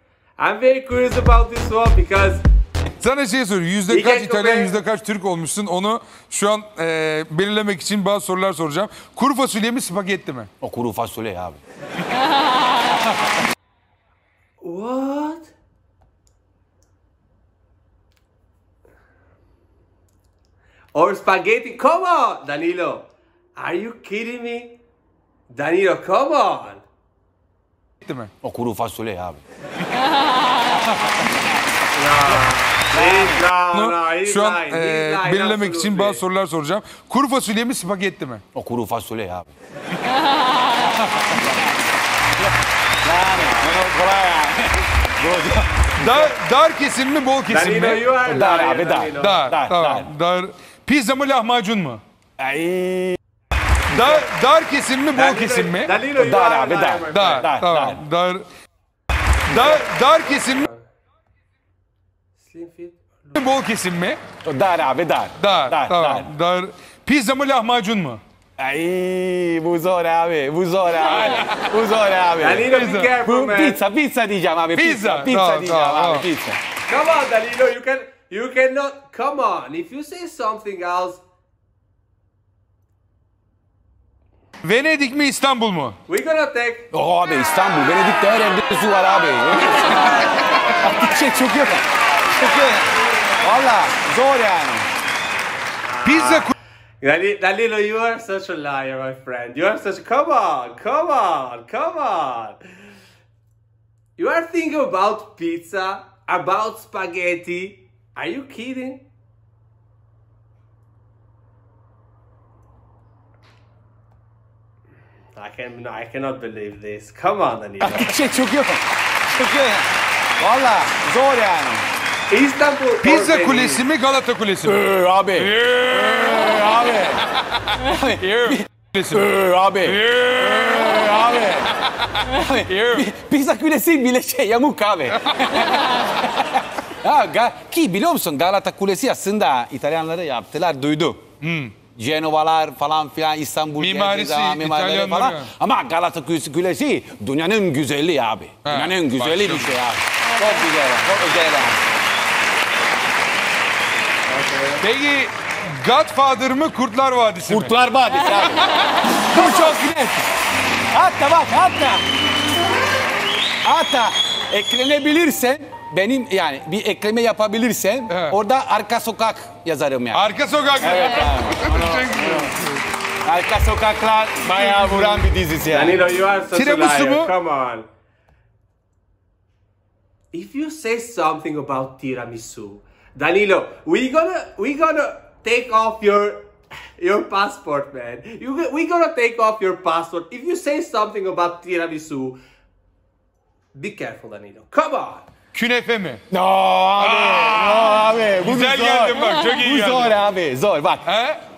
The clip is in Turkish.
I'm very curious about this one because Sana şey soruyor. Yüzde kaç İtalyan, yüzde kaç Türk olmuşsun? Onu şu an e, belirlemek için bazı sorular soracağım. Kuru fasulye mi, spagetti mi? O kuru fasulye abi. What? Or spaghetti? Come on, Danilo. Are you kidding me? Danilo, come on. Spagetti mi? O kuru fasulye abi. He's Şu an e, belirlemek için bazı sorular soracağım. Kuru fasulye mi, spagetti mi? O kuru fasulye abi. Dar, dar kesim mi, bol kesim mi? Dar abi, dar. Dar, Dar, tamam. Dar. Pizza mı, lahmacun mu? Ay. Dar, dar kesim mi, bol kesim mi? Dar abi. Dar, Dar, tamam. Dar. Dar, dar kesim mi, Slim fit. bol kesim mi? Dar abi dar. Dar, dar. tamam. Dar. Pizza mı, lahmacun mu? Ay bu zor abi. Bu zor abi. bu zor abi. Danilo, be careful, Bu man. pizza pizza diyeceğim abi. Pizza. Pizza, pizza Tamam, diyeceğim tamam, abi. Pizza. Come on, Danilo, you can, you cannot. Come on. If you say something else, Venedik mi, İstanbul mu? we're gonna take. Oh abi İstanbul. Venedik'te her evde su var abi. Artık şey çok yok. Valla zor yani. Pizza Dani- Danilo, you are such a liar, my friend. You are such. Come on, come on, come on. You are thinking about pizza, about spaghetti. Are you kidding? I can no, I cannot believe this. Come on, Danilo. Çok yok. Çok yani. Valla zor yani. Istanbul. Pizza? Kulesi mi, Galata Kulesi mi? Ee, abi. Ee, abi. Kulesi mi? Ee, abi. Ee, abi. Pi- Pizza kulesi bile şey yamuk abi. ha, ga- ki biliyor musun Galata Kulesi aslında İtalyanları yaptılar duydum. Genovalar falan filan İstanbul Mimarisi, zaman mimarları İtalyanları falan. yani. Ama Galata Kulesi, Kulesi dünyanın güzeli abi. Ha, dünyanın güzeli bir başka. şey abi. Çok güzel, çok güzel abi. Peki Godfather mı, Kurtlar Vadisi mi? Kurtlar Vadisi abi. Bu çok net. Hatta bak hatta. Hatta eklenebilirsen benim yani bir ekleme yapabilirsen Evet. orada arka sokak yazarım yani. Arka sokak. Evet arka sokaklar bayağı vuran bir dizisi yani. Danilo, you are such Tiramisu a liar. mu? Come on. If you say something about tiramisu, Danilo, we gonna we gonna take off your your passport, man. You we gonna take off your passport if you say something about tiramisu. Be careful, Danilo. Come on. Künefe mi? No abi. No abi. Bu Güzel zor. geldin bak, çok iyi Bu geldin. zor abi. Zor bak. He?